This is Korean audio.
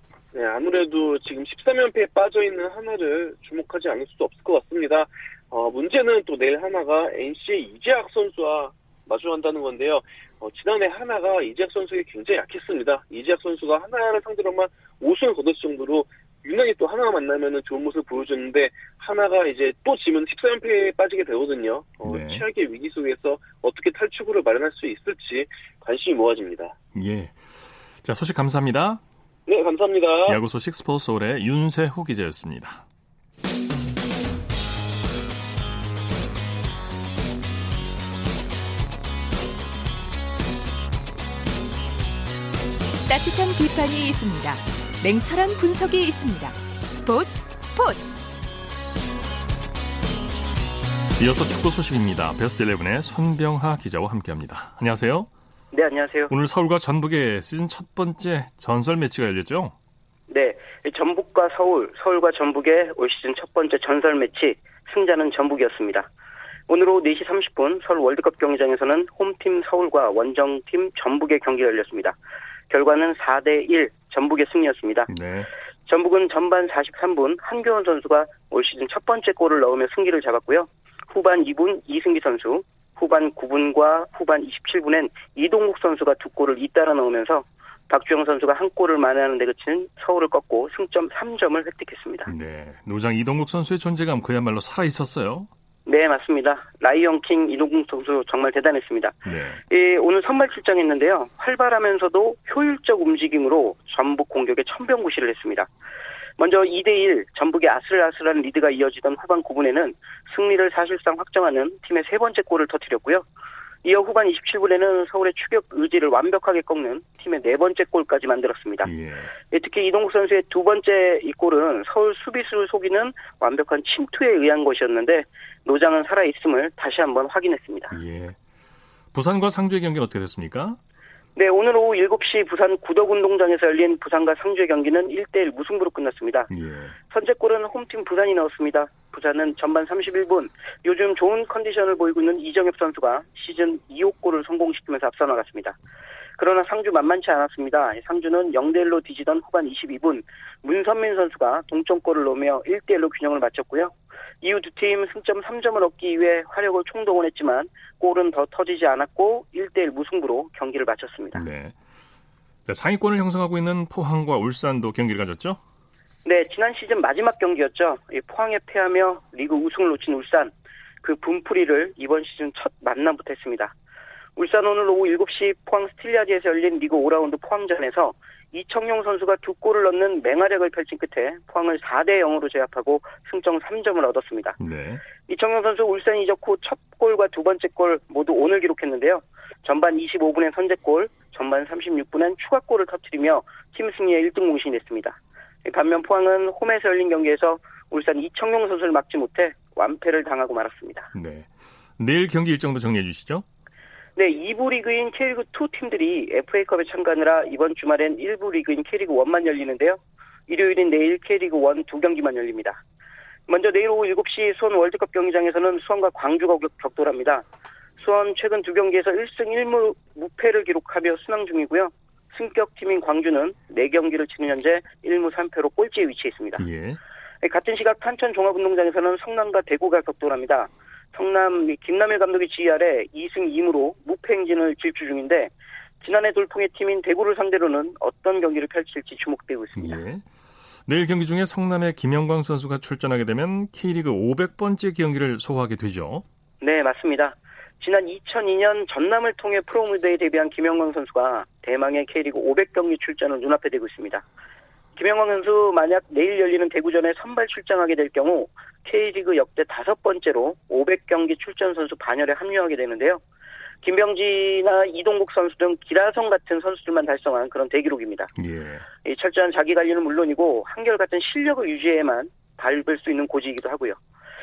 네, 아무래도 지금 13연패에 빠져있는 하나를 주목하지 않을 수도 없을 것 같습니다. 어, 문제는 또 내일 하나가 NC의 이재학 선수와 마주한다는 건데요. 어, 지난해 하나가 이재학 선수에게 굉장히 약했습니다. 이재학 선수가 하나를 상대로만 5승을 거뒀을 정도로 유난히 또 하나가 만나면 좋은 모습을 보여줬는데 하나가 이제 또 지면 14연패에 빠지게 되거든요. 어, 네. 최악의 위기 속에서 어떻게 탈출구를 마련할 수 있을지 관심이 모아집니다. 예. 자 소식 감사합니다. 네 감사합니다. 야구 소식 스포츠 올의 윤세호 기자였습니다. 따뜻한 비판이 있습니다. 냉철한 분석이 있습니다. 스포츠 스포츠 이어서 축구 소식입니다. 베스트 11의 손병하 기자와 함께합니다. 안녕하세요. 네, 안녕하세요. 오늘 서울과 전북의 시즌 첫 번째 전설 매치가 열렸죠? 네, 전북과 서울, 서울과 전북의 올 시즌 첫 번째 전설 매치 승자는 전북이었습니다. 오늘 오후 4시 30분 서울 월드컵 경기장에서는 홈팀 서울과 원정팀 전북의 경기가 열렸습니다. 결과는 4대 1 전북의 승리였습니다. 네. 전북은 전반 43분 한교원 선수가 올 시즌 첫 번째 골을 넣으며 승기를 잡았고요. 후반 2분 이승기 선수, 후반 9분과 후반 27분엔 이동국 선수가 두 골을 잇따라 넣으면서 박주영 선수가 한 골을 만회하는 데 그친 서울을 꺾고 승점 3점을 획득했습니다. 네, 노장 이동국 선수의 존재감 그야말로 살아 있었어요. 네, 맞습니다. 라이언 킹 이동국 선수 정말 대단했습니다. 네. 예, 오늘 선발 출장했는데요. 활발하면서도 효율적 움직임으로 전북 공격에 천병구시를 했습니다. 먼저 2대1 전북의 아슬아슬한 리드가 이어지던 후반 9분에는 승리를 사실상 확정하는 팀의 세 번째 골을 터뜨렸고요. 이어 후반 27분에는 서울의 추격 의지를 완벽하게 꺾는 팀의 네 번째 골까지 만들었습니다. 예. 예, 특히 이동국 선수의 두 번째 이 골은 서울 수비수를 속이는 완벽한 침투에 의한 것이었는데 노장은 살아있음을 다시 한번 확인했습니다. 예. 부산과 상주의 경기는 어떻게 됐습니까? 네, 오늘 오후 7시 부산 구덕운동장에서 열린 부산과 상주의 경기는 1대1 무승부로 끝났습니다. 예. 선제골은 홈팀 부산이 넣었습니다. 부산은 전반 31분 요즘 좋은 컨디션을 보이고 있는 이정엽 선수가 시즌 2호 골을 성공시키면서 앞서 나갔습니다. 그러나 상주 만만치 않았습니다. 상주는 0대1로 뒤지던 후반 22분 문선민 선수가 동점골을 넣으며 1대1로 균형을 맞췄고요. 이후 두 팀 승점 3점을 얻기 위해 화력을 총동원했지만 골은 더 터지지 않았고 1대1 무승부로 경기를 마쳤습니다. 네. 자, 상위권을 형성하고 있는 포항과 울산도 경기를 가졌죠? 네, 지난 시즌 마지막 경기였죠. 이 포항에 패하며 리그 우승을 놓친 울산. 그 분풀이를 이번 시즌 첫 만남부터 했습니다. 울산 오늘 오후 7시 포항 스틸리아지에서 열린 리그 5라운드 포항전에서 이청용 선수가 두 골을 넣는 맹활약을 펼친 끝에 포항을 4대 0으로 제압하고 승점 3점을 얻었습니다. 네. 이청용 선수 울산 이적 후 첫 골과 두 번째 골 모두 오늘 기록했는데요. 전반 25분에 선제골, 전반 36분엔 추가골을 터뜨리며 팀 승리에 1등 공신이 됐습니다. 반면 포항은 홈에서 열린 경기에서 울산 이청용 선수를 막지 못해 완패를 당하고 말았습니다. 네. 내일 경기 일정도 정리해 주시죠. 네, 2부 리그인 K리그2 팀들이 FA컵에 참가하느라 이번 주말엔 1부 리그인 K리그1만 열리는데요. 일요일인 내일 K리그1 두 경기만 열립니다. 먼저 내일 오후 7시 수원 월드컵 경기장에서는 수원과 광주가 격돌합니다. 수원 최근 두 경기에서 1승 1무 무패를 기록하며 순항 중이고요. 승격팀인 광주는 4경기를 치는 현재 1무 3패로 꼴찌에 위치해 있습니다. 예. 같은 시각 탄천 종합운동장에서는 성남과 대구가 격돌합니다. 성남 김남일 감독의 지휘 아래 2승 2무로 무패 행진을 질주 중인데 지난해 돌풍의 팀인 대구를 상대로는 어떤 경기를 펼칠지 주목되고 있습니다. 예. 내일 경기 중에 성남의 김영광 선수가 출전하게 되면 K리그 500번째 경기를 소화하게 되죠. 네, 맞습니다. 지난 2002년 전남을 통해 프로 무대에 데뷔한 김영광 선수가 대망의 K리그 500경기 출전을 눈앞에 대고 있습니다. 김영광 선수 만약 내일 열리는 대구전에 선발 출장하게 될 경우 K리그 역대 다섯 번째로 500경기 출전 선수 반열에 합류하게 되는데요. 김병지나 이동국 선수 등 기라성 같은 선수들만 달성한 그런 대기록입니다. 예. 이 철저한 자기 관리는 물론이고 한결같은 실력을 유지해만 밟을 수 있는 고지이기도 하고요.